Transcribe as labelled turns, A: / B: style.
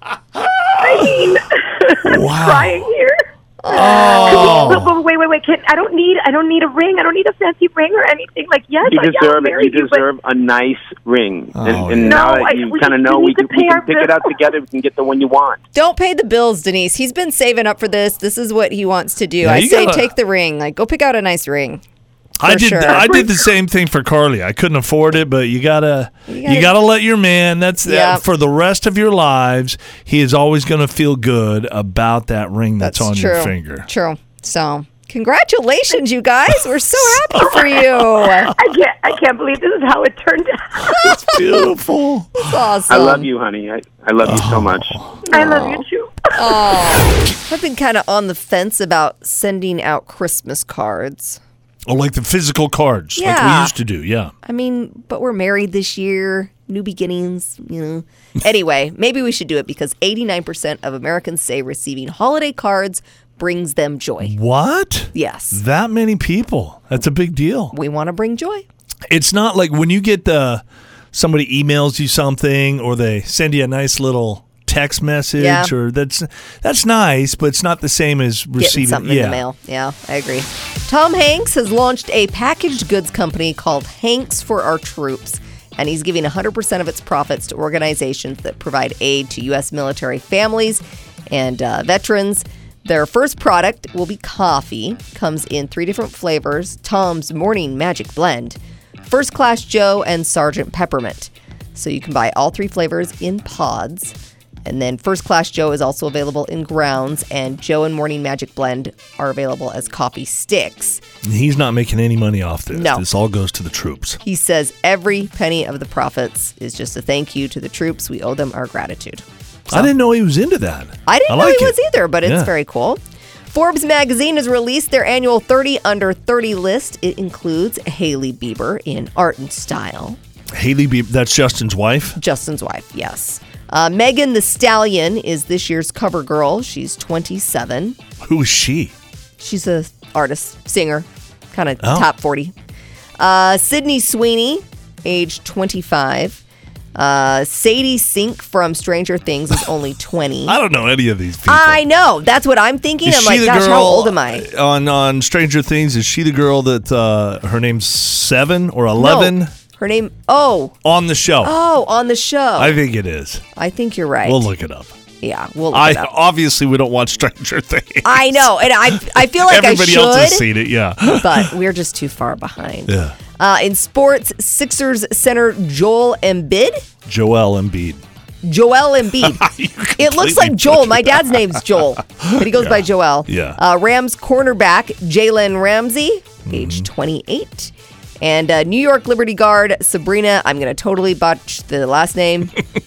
A: Wow.
B: Crying here.
A: Oh.
B: But, but wait, wait, wait, kid. I don't need, I don't need a ring. I don't need a fancy ring or anything. Like yes,
C: You
B: I- yeah, I'll
C: deserve it.
B: marry
C: You deserve a nice ring, and, and
A: Oh, yeah.
C: now
B: No, I-
C: that you
B: we
C: kind of
B: just
C: know
B: need
C: we can,
B: to
C: we
B: pay
C: can
B: our
C: pick it out
B: bills.
C: together. We can get the one you want.
D: Don't pay the bills, Denise. He's been saving up for this. This is what he wants to do. I
A: you
D: say
A: gotta-
D: take the ring. Like, go pick out a nice ring.
A: I
D: for
A: did.
D: sure.
A: I did the same thing for Carly. I couldn't afford it, but you gotta, you gotta,
D: gotta-
A: let your man. That's that-
D: Yep.
A: for the rest of your lives. He is always gonna feel good about that ring that's, on
D: true.
A: your finger.
D: True. So, congratulations, you guys. We're so happy for you.
B: I can't, I can't believe this is how it turned out.
A: It's beautiful.
D: That's awesome.
C: I
A: Um,
C: love you, honey. I, I love you
A: oh.
C: so much.
B: I love you too.
D: I've been kind of on the fence about sending out Christmas cards.
A: Oh, like the physical cards, like we
D: Yeah.
A: used to do. Yeah.
D: I mean, but we're married this year, new beginnings, you know. Anyway, maybe we should do it because 89% of Americans say receiving holiday cards brings them joy.
A: What?
D: Yes.
A: That many people. That's a big deal.
D: We want to bring joy.
A: it's not like when you get the somebody emails you something or they send you a nice little text message
D: Yeah.
A: or that's that's nice but it's not the same as
D: Getting
A: receiving
D: something
A: yeah.
D: in the mail. Yeah, I agree. Tom Hanks has launched a packaged goods company called Hanks for Our Troops, and he's giving 100% of its profits to organizations that provide aid to U.S. military families and uh, veterans. Their first product will be coffee, comes in three different flavors Tom's Morning Magic Blend, First Class Joe, and Sergeant Peppermint. So you can buy all three flavors in pods. And then First Class Joe is also available in grounds, and Joe and Morning Magic Blend are available as coffee sticks.
A: he's not making any money off this
D: No.
A: this all goes to the troops
D: He says every penny of the profits is just a thank you to the troops. We owe them our gratitude.
A: I didn't know he was into that.
D: I didn't know
A: like
D: he
A: it.
D: was either, but it's
A: Yeah.
D: very cool. Forbes magazine has released their annual 30 under 30 list. It includes Haley Bieber in art and style,
A: Haley Bieber. That's Justin's wife.
D: Justin's wife, yes. Uh, Megan the Stallion is this year's cover girl. She's 27.
A: Who is she?
D: She's a artist, singer, kind of
A: Oh.
D: top 40. Uh, Sydney Sweeney, age 25. Uh, Sadie Sink from Stranger Things is only 20.
A: I don't know any of these people.
D: I know. That's what I'm thinking.
A: is
D: I'm
A: she
D: like,
A: the
D: gosh,
A: girl uh,
D: how old am I?
A: on on Stranger Things? Is she the girl that uh, her name's seven or eleven
D: No, her name. Oh,
A: on the show?
D: oh, on the show.
A: I
D: I,
A: think it is.
D: think you're right.
A: We'll look it up.
D: yeah, we'll look
A: I
D: it up.
A: obviously we don't watch Stranger Things.
D: I know, and I I feel like
A: Everybody
D: I should,
A: else has seen it. Yeah.
D: but we're just too far behind.
A: Yeah.
D: Uh, in sports, Sixers center Joel Embiid.
A: Joel Embiid.
D: Joel Embiid.
A: You
D: It
A: completely
D: looks like Joel.
A: butchered
D: My dad's name's Joel, but he goes by Joel.
A: Yeah.
D: Uh, Rams cornerback Jalen Ramsey,
A: Mm-hmm.
D: age 28. And uh, New York Liberty guard Sabrina, I'm going to totally botch the last name,